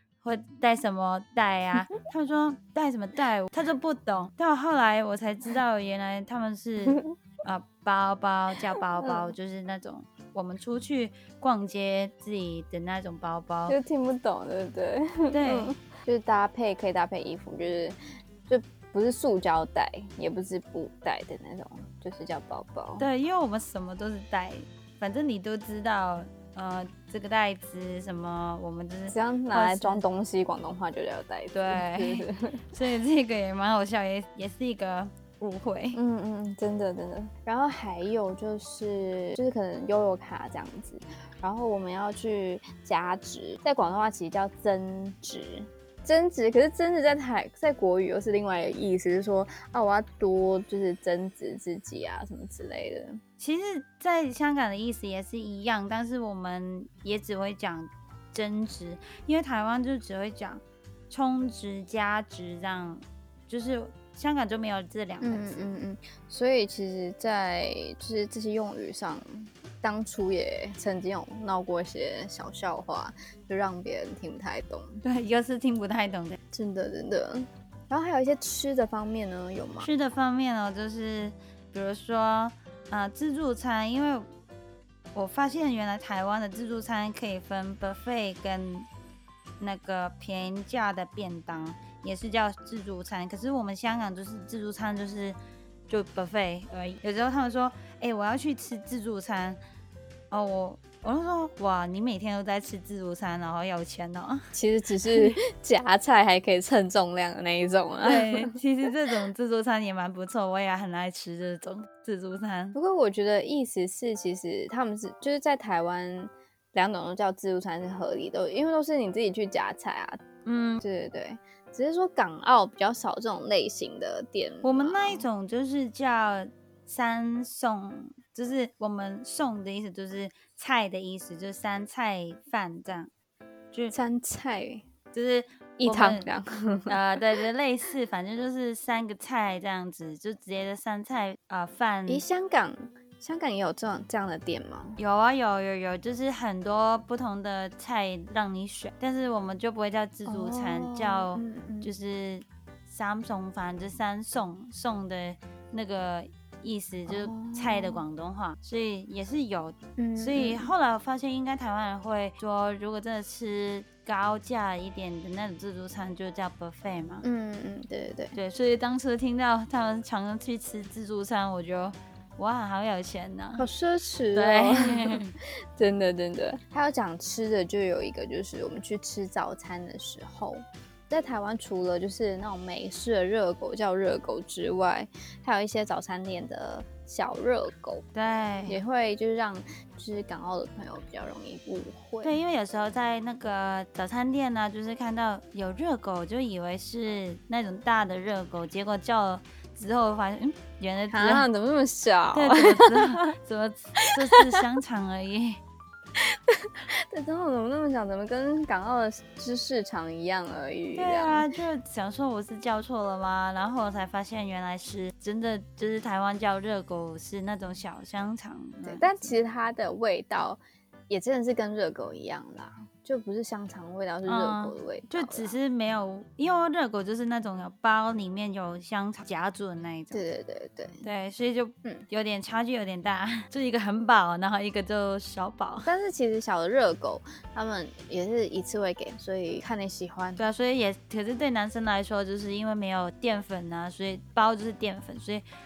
会带什么袋啊？ 他们说带什么袋，他就不懂。到后来我才知道，原来他们 是呃包包叫包包，嗯就是那种我们出去逛街自己的那种包包。就听不懂，对不对？对嗯 就是搭配可以搭配衣服，就是就不是塑胶袋，也不是布袋的那种，就是叫包包。对，因为我们什么都是带，反正你都知道，呃，这个袋子什么，我们就是只要拿来或是装东 西，广东话就叫袋子。对所以这个也蛮好笑，也也是一个误会。嗯嗯，嗯，真的真的。然后还有就是就是可能悠游卡这样子，然后我们要去加值，在广东话其实叫增值。增值，可是增值在台在国语又是另外一个意思，是说啊，我要多就是增值自己啊，什么之类的。其实，在香港的意思也是一样，但是我们也只会讲增值，因为台湾就只会讲充值、加值这样，就是香港就没有这两个嗯字。嗯嗯，所以其实在，就是这些用语上，当初也曾经有闹过一些小笑话，就让别人听不太懂。对，又是听不太懂的。真的真的。然后还有一些吃的方面呢，有吗？吃的方面哦，就是比如说，呃，自助餐，因为我发现原来台湾的自助餐可以分 buffet 跟那个平价的便当，也是叫自助餐。可是我们香港就是自助餐就是就 buffet 而已。有时候他们说，哎、我要去吃自助餐，哦，我我就说，哇，你每天都在吃自助餐，然后要钱哦。其实只 是夹菜还可以称重量的那一种啊。对， 其实这种自助餐也蛮不错，我也很爱吃这种自助餐。不过我觉得意思是，其实他们是就是在台湾两种都叫自助餐是合理的，因为都是你自己去夹菜啊。嗯，对对对，只是说港澳比较少这种类型的店嘛。我们那一种就是叫三送，就是我们送的意思，就是菜的意思，就是三菜饭这样，就是三菜就是一我汤们两 呃，对对，类似，反正就是三个菜这样子，就直接的三菜啊、呃饭。咦，香港香港也有这种这样的店吗？有啊有有有，就是很多不同的菜让你选，但是我们就不会叫自助餐，哦叫嗯嗯就是三送饭，就三送送的那个意思，就是菜的哦广东话，所以也是有。嗯所以嗯后来我发现，应该台湾人会说，如果真的吃高价一点的那种自助餐，就叫 buffet 嘛。嗯嗯，对对对。对，所以当初听到他们常常去吃自助餐，我就哇，好有钱呐、好奢侈 哦！对，真的真的。还有讲吃的，就有一个就是我们去吃早餐的时候，在台湾除了就是那种美式的热狗叫热狗之外，还有一些早餐店的小热狗，对，也会就是让就是港澳的朋友比较容易误会。嗯对，因为有时候在那个早餐店呢、就是看到有热狗，就以为是那种大的热狗，结果叫了之后发现，嗯，原来只是、啊，怎么那么小？对，怎么只怎么这是香肠而已。 对，怎么怎么那么小？怎么跟港澳的芝市场一样而已？对啊，就想说我是叫错了吗？然后我才发现原来是真的，就是台湾叫热狗是那种小香肠那对样，子。但其实它的味道也真的是跟热狗一样啦，就不是香肠味道，是热狗的味道嗯啦、就只是没有，因为热狗就是那种有包里面有香肠夹住的那一种。对对对对。对，所以就嗯有点差距有点大， 就一个很饱，然后一个就少饱。但是其实小的热狗，他们也是一次会给，所以看你喜欢。对啊，所以也可是对男生来说，就是因为没有淀粉啊，所以包就是淀粉，所以